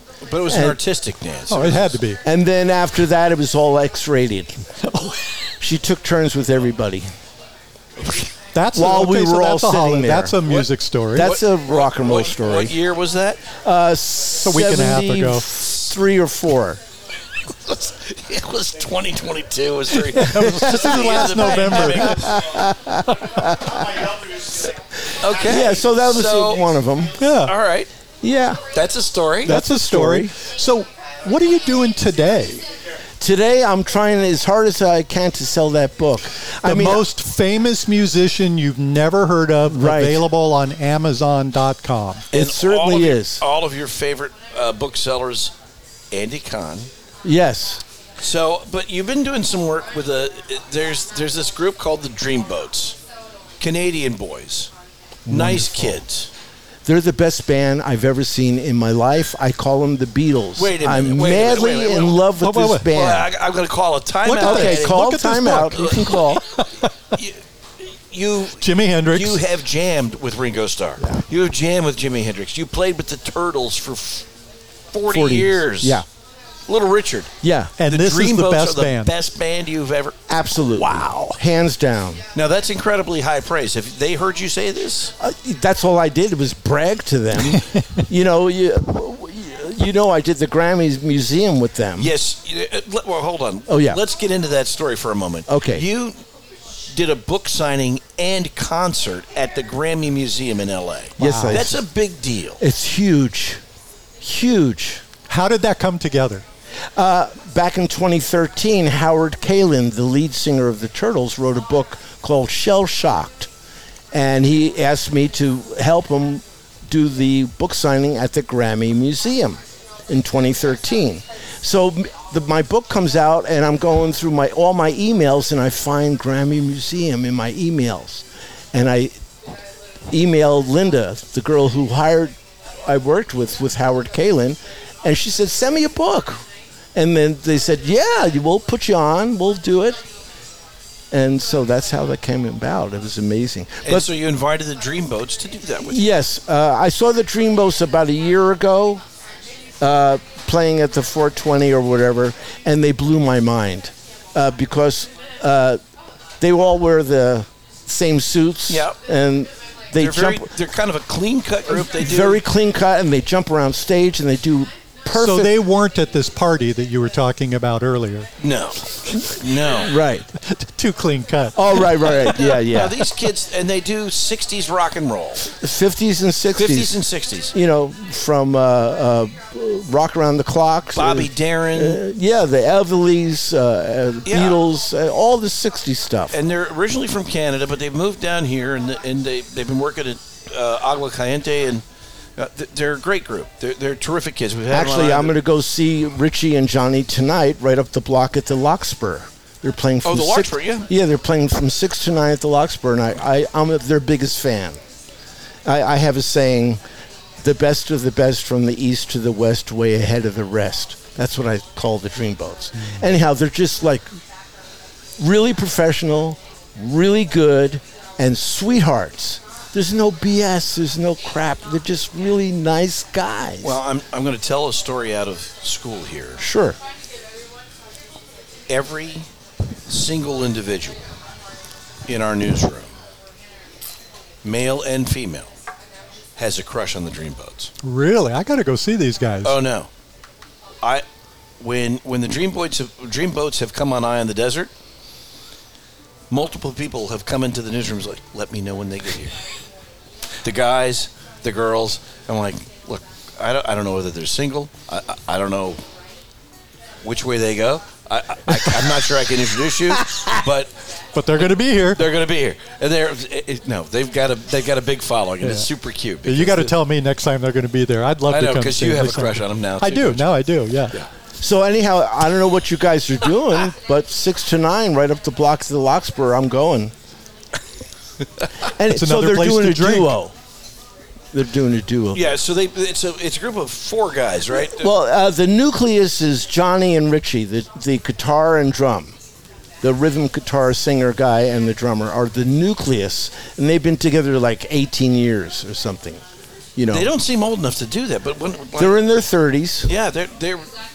But it was an and- artistic dance. Oh, it had to be. And then after that, it was all X-rated. she took turns with everybody. That's a, While okay, we so were all that's a sitting holiday- there. That's a music story. That's a rock and roll what, story. What year was that? Uh, it's a week and a half ago. Three or four. it was 2022. It was very. just in the last November. okay. Yeah, so that was So- one of them. yeah, All right. Yeah, That's a story. that's a story. So, what are you doing today? today I'm trying as hard as I can to sell that book. The I mean, most famous musician you've never heard of, Right. available on Amazon.com. it And all certainly of your- is. all of your favorite uh, booksellers, Andy Kahn. Yes. So, but you've been doing some work with a. There's there's this group called the Dreamboats, Canadian boys, nice kids. They're the best band I've ever seen in my life. I call them the Beatles. Wait a minute, I'm wait a minute, madly wait a minute, in wait a love with minute. Wait, this wait, wait. band. Well, I, I'm going to call a Look at timeout. this. okay, Eddie. call Look at this timeout. You can call. You Jimi Hendrix. You have jammed with Ringo Starr. You have jammed with Jimi Hendrix. You played with the Turtles for f- 40, 40. years. Yeah. Little Richard. Yeah, And this is the Dreamboats best are the band. best band you've ever. absolutely. Wow. Hands down. Now that's incredibly high praise. Have they heard you say this? Uh, that's all I did was brag to them. you know, you, you know, I did the Grammys Museum with them. Yes. you- uh, let- Well, hold on. Oh, yeah. Let's get into that story for a moment. Okay. You did a book signing and concert at the Grammy Museum in L.A. Yes, I That's a big deal. It's huge, huge. How did that come together? Uh, back in 2013, Howard Kalin, the lead singer of the Turtles, wrote a book called Shell Shocked, and he asked me to help him do the book signing at the Grammy Museum in 2013. So m- the, my book comes out, and I'm going through my all my emails, and I find Grammy Museum in my emails, and I emailed Linda, the girl who hired, I worked with with Howard Kalin, and she said, "Send me a book." And then they said, "Yeah, you- we'll put you on. We'll do it." And so that's how that came about. It was amazing. And so you invited the Dreamboats to do that with you. Yes, uh, I saw the Dreamboats about a year ago, uh, playing at the 420 or whatever, and they blew my mind uh, because uh, they all wear the same suits, Yep. and they They're, jump very, they're kind of a clean cut group. They do very clean cut, and they jump around stage and they do perfect. So they weren't at this party that you were talking about earlier. No, no. right. Too clean cut. Oh, right, right, right. Yeah, Now yeah. these kids, and they do '60s rock and roll, Fifties '50s and sixties. and '60s. You know, from uh, uh, rock around the clock. Bobby Darin, Uh, yeah, the Everlees, uh, uh, Yeah. Beatles, uh, all the 60s stuff. and they're originally from Canada, but they've moved down here, and and they they've been working at uh, Agua Caliente, and uh, th- they're a great group. They're, they're terrific kids. We've had them Actually, on- I'm going to go see Richie and Johnny tonight right up the block at the Larkspur. They're playing from Oh, the six- Larkspur, yeah. Yeah, they're playing from 6 to 9 at the Larkspur, and I, I, I'm their biggest fan. I, I have a saying the best of the best from the east to the west, way ahead of the rest. That's what I call the Dreamboats. Mm. Anyhow, they're just like really professional, really good, and sweethearts. There's no BS. There's no crap. They're just really nice guys. Well, I'm I'm going to tell a story out of school here. sure. every single individual in our newsroom, male and female, has a crush on the Dreamboats. Really? I got to go see these guys. Oh no, I when when the Dreamboats have, Dreamboats have come on Eye on the Desert, multiple people have come into the newsrooms like, "Let me know when they get here." the guys, the girls. I'm like, look, I don't, I don't know whether they're single. I, I, I don't know which way they go. I, I, I'm not sure I can introduce you, but But they're going to be here. they're going to be here. And they're it, it- no, they've got a they've got a big following, and it's super cute. You got to tell me next time they're going to be there. I'd love I to know come because see you them. have a They sound crush good. on them now. I too, do. don't you? Now I do. Yeah. So anyhow, I don't know what you guys are doing, but six to nine, right up the block to the Larkspur, I'm going. And It's so another they're place doing to a drink. duo. They're doing a duo. Yeah, so they it's a it's a group of four guys, right? Well, uh, the nucleus is Johnny and Richie, the the guitar and drum, the rhythm guitar singer guy and the drummer are the nucleus, and they've been together like 18 years or something. You know, they don't seem old enough to do that, but when they're in their 30s, yeah, they're they're